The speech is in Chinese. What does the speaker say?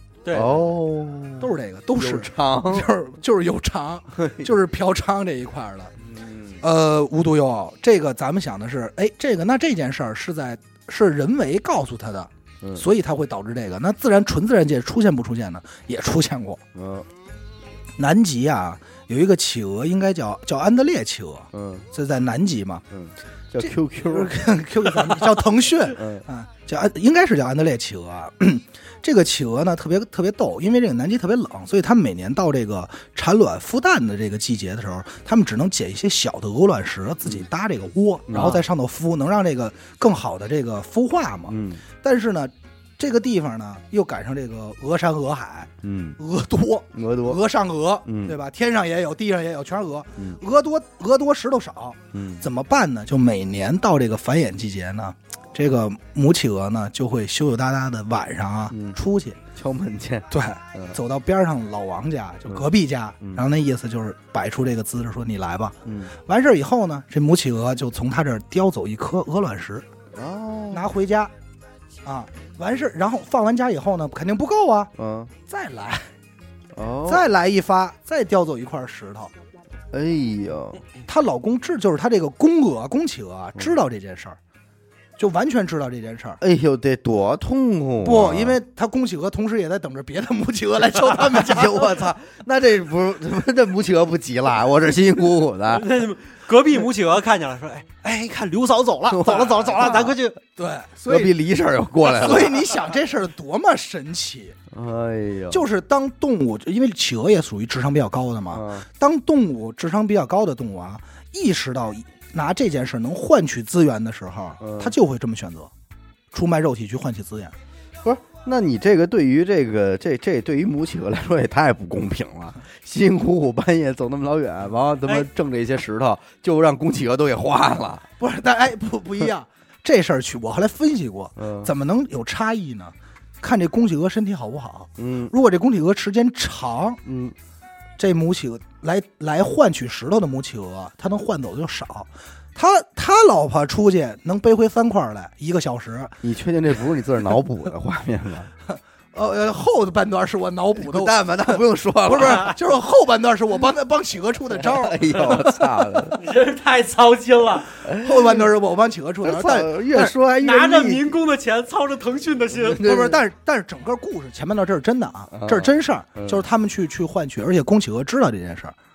对， 哦，都是这个，都是有偿，就是就是有偿，就是嫖娼这一块儿的。嗯呃，无独有偶，这个咱们想的是，哎，这个那这件事儿是在是人为告诉他的，嗯所以它会导致这个。那自然纯自然界出现不出现呢？也出现过。嗯南极啊，有一个企鹅，应该叫叫安德烈企鹅，嗯这在南极嘛，嗯，叫这 QQ， Q 咱们 叫腾讯嗯啊，叫安应该是叫安德烈企鹅啊。这个企鹅呢，特别特别逗，因为这个南极特别冷，所以它每年到这个产卵孵蛋的这个季节的时候，它们只能捡一些小的鹅卵石，自己搭这个窝，然后在上头孵，能让这个更好的这个孵化嘛。嗯但是呢，这个地方呢，又赶上这个鹅山鹅海，嗯，鹅多，鹅多，鹅上鹅，嗯对吧？天上也有，地上也有，全是鹅。嗯鹅多，鹅多，石头少，嗯怎么办呢？就每年到这个繁衍季节呢，这个母企鹅呢就会羞羞答答的晚上啊、嗯出去，敲门去，对，嗯走到边上老王家，就隔壁家，嗯然后那意思就是摆出这个姿势说你来吧。嗯，完事儿以后呢，这母企鹅就从他这儿叼走一颗鹅卵石，哦，拿回家，啊，完事儿，然后放完家以后呢，肯定不够啊，嗯再来，哦，再来一发，再叼走一块石头。哎呦，她老公知就是她这个公鹅公企鹅嗯啊，知道这件事儿，就完全知道这件事儿。哎呦，得多痛苦、啊！不，因为她公企鹅同时也在等着别的母企鹅来敲 他们家。哎呦我操，那这不是这母企鹅不急了，啊我这辛辛苦苦的，隔壁母企鹅看见了，说：“哎哎，看刘嫂 走了，走了，走了，走了，咱快去。对，所隔以壁李婶儿又过来了所。以你想这事儿多么神奇，哎呦，就是当动物，因为企鹅也属于智商比较高的嘛，啊，当动物智商比较高的动物啊，意识到拿这件事儿能换取资源的时候嗯，它就会这么选择，出卖肉体去换取资源。不是。那你这个对于这个这这对于母企鹅来说也太不公平了，辛辛苦苦半夜走那么老远，完了他妈哎挣这些石头，就让公企鹅都给花了。不是，但哎，不不一样，这事儿去我后来分析过， 嗯怎么能有差异呢？看这公企鹅身体好不好。嗯如果这公企鹅时间长，嗯这母企鹅来来换取石头的母企鹅，它能换走的就少。他他老婆出去能背回三块儿来，一个小时。你确定这不是你自个儿脑补的画面吗？呃呃，后半段是我脑补的，滚蛋吧，那不用说不了。 是不是，就是后半段是我帮他帮企鹅出的招儿，哎呦，我操！”你真是太操心了，后半段是我帮企鹅出的招我操儿。但，越说还越 拿着腻民工的钱，操着腾讯的心。不是不是，但是但是整个故事前半段这是真的啊嗯，这是真事儿，嗯就是他们去去换取，而且宫企鹅知道这件事儿